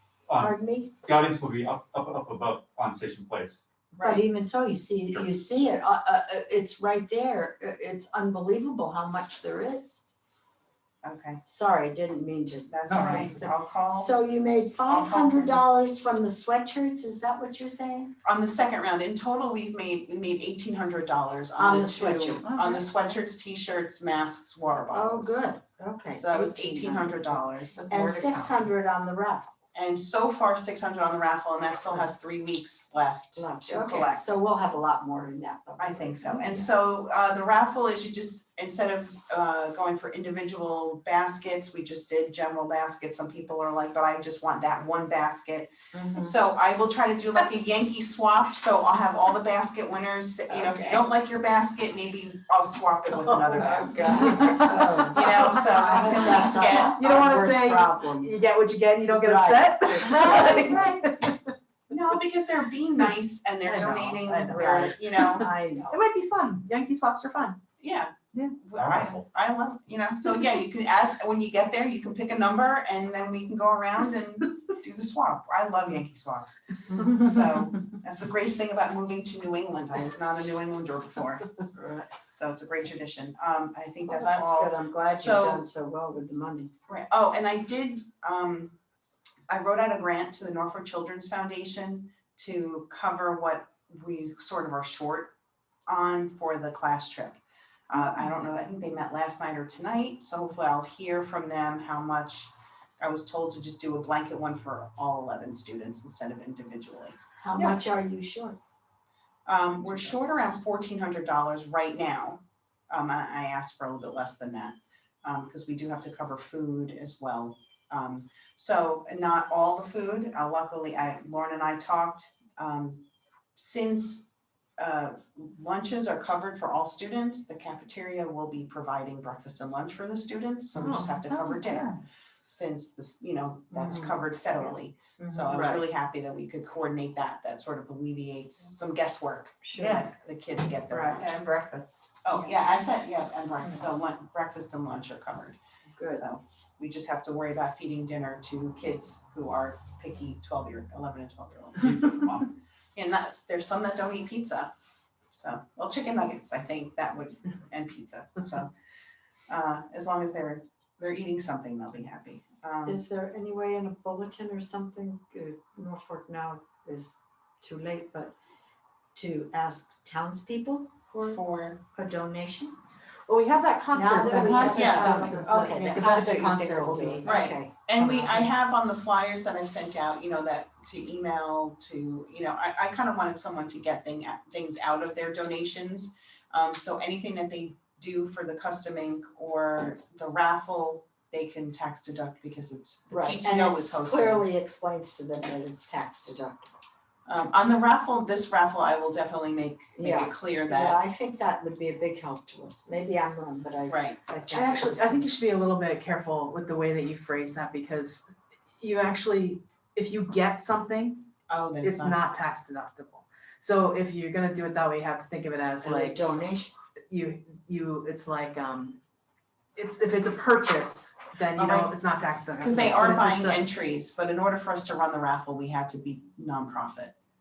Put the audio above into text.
on, Pardon me? um, the audience will be up, up, up above on Station Place. But right? even so, you see, Sure. you see it, uh, uh, uh, it's right there. Uh, It's unbelievable how much there is. Okay, Sorry, I didn't mean to. that's No, all right, no, so I'll call, So you made I'll five call them. hundred dollars from the sweatshirts, is that what you're saying? on the second round, in total, we've made, we made eighteen hundred dollars On on the Oh, the two, sweatshirt. on the sweatshirts, t-shirts, masks, water Oh, bottles. good, okay. So that was eighteen hundred dollars. And six hundred on the raffle. And so far, six hundred on the raffle, and that still has three weeks left. to Okay, collect. so we'll have a lot more in that. I think so. And so uh the raffle is you just, instead of uh going for individual baskets, we just did general baskets. Some people are like, but I just want that one basket. Mm-hmm. Mhm. So I will try to do like a Yankee swap, so I'll have all the basket winners, you know, if you Okay. don't like your basket, maybe I'll swap it with another Oh, basket. God. You Um, know, so I can at least get You don't wanna Worst say- Problem. You get what you get, and you don't get Right. upset. Right, No, because they're being nice and they're I know, donating, I know. they're, you know, I know. It might be fun. Yankee swaps are fun. yeah. Yeah. Well, I, I love, you know, so yeah, you can add, when you get there, you can pick a number and then we can go around and do the swap. I love Yankee swaps. Mm-hmm. So that's the greatest thing about moving to New England. I was not a New Englander before, Right. so it's a great tradition. Um, I think Well, that's That's all. good, I'm glad you've So- done so well with the money. Right, oh, and I did, um, I wrote out a grant to the Norfolk Children's Foundation to cover what we sort of are short on for the class trip. Uh, I don't know, I think they met last night or tonight, so hopefully I'll hear from them how much. I was told to just do a blanket one for all eleven students instead of individually. How Yeah. much are you short? Um, we're short around fourteen hundred dollars right now. Um, I, I asked for a little bit less than that, um, because we do have to cover food as well. Um, so not all the food, uh, luckily, I, Lauren and I talked, um, since, uh, lunches are covered for all students, the cafeteria will be providing breakfast and lunch for the students, so we just have to Oh, cover dinner. Since this, you know, that's Mhm. covered federally. Mm-hmm. So I was Right. really happy that we could coordinate that. That sort of alleviates some guesswork. Sure. when The kids get their Right. Mm-hmm. lunch. breakfast. Oh, yeah, I said, yeah, and breakfast, so lun- breakfast and lunch are covered. Good. So we just have to worry about feeding dinner to kids who are picky twelve year, eleven and twelve year olds. Pizza from up. And that's, there's some that don't eat pizza. So, well, chicken nuggets, I think that would, and pizza, so. Uh, as long as they're, they're eating something, they'll be happy. Um, Is there any way in a bulletin or something, uh, Norfolk now is too late, but to ask townspeople for For a donation? Well, we um, have that Now concert. that we have. yeah, Okay, the concert you think will be, Right. okay. And we, I Um, have on the flyers that I've sent out, you know, that to email to, you know, I, I kind of wanted someone to get thing, things out of their donations. Um, so anything that they do for the custom ink or the raffle, they can tax deduct because it's, the Right, and PTO it is hosting. clearly explains to them that it's tax deductible. Um, on the raffle, this raffle, I will definitely make, make Yeah. it clear Yeah, that, I think that would be a big help to us. Maybe I'm wrong, but I, right, I I think. actually, I think you should be a little bit careful with the way that you phrase that because you actually, if you get something, oh, then it's it's not, not tax deductible. So if you're gonna do it that way, you have to think of it as And a like donation, you, you, it's like, um, it's, if it's a purchase, then you know, Alright. it's not tax deductible. because they are But if it's buying a- entries, but in order for us to run the raffle, we had to be nonprofit.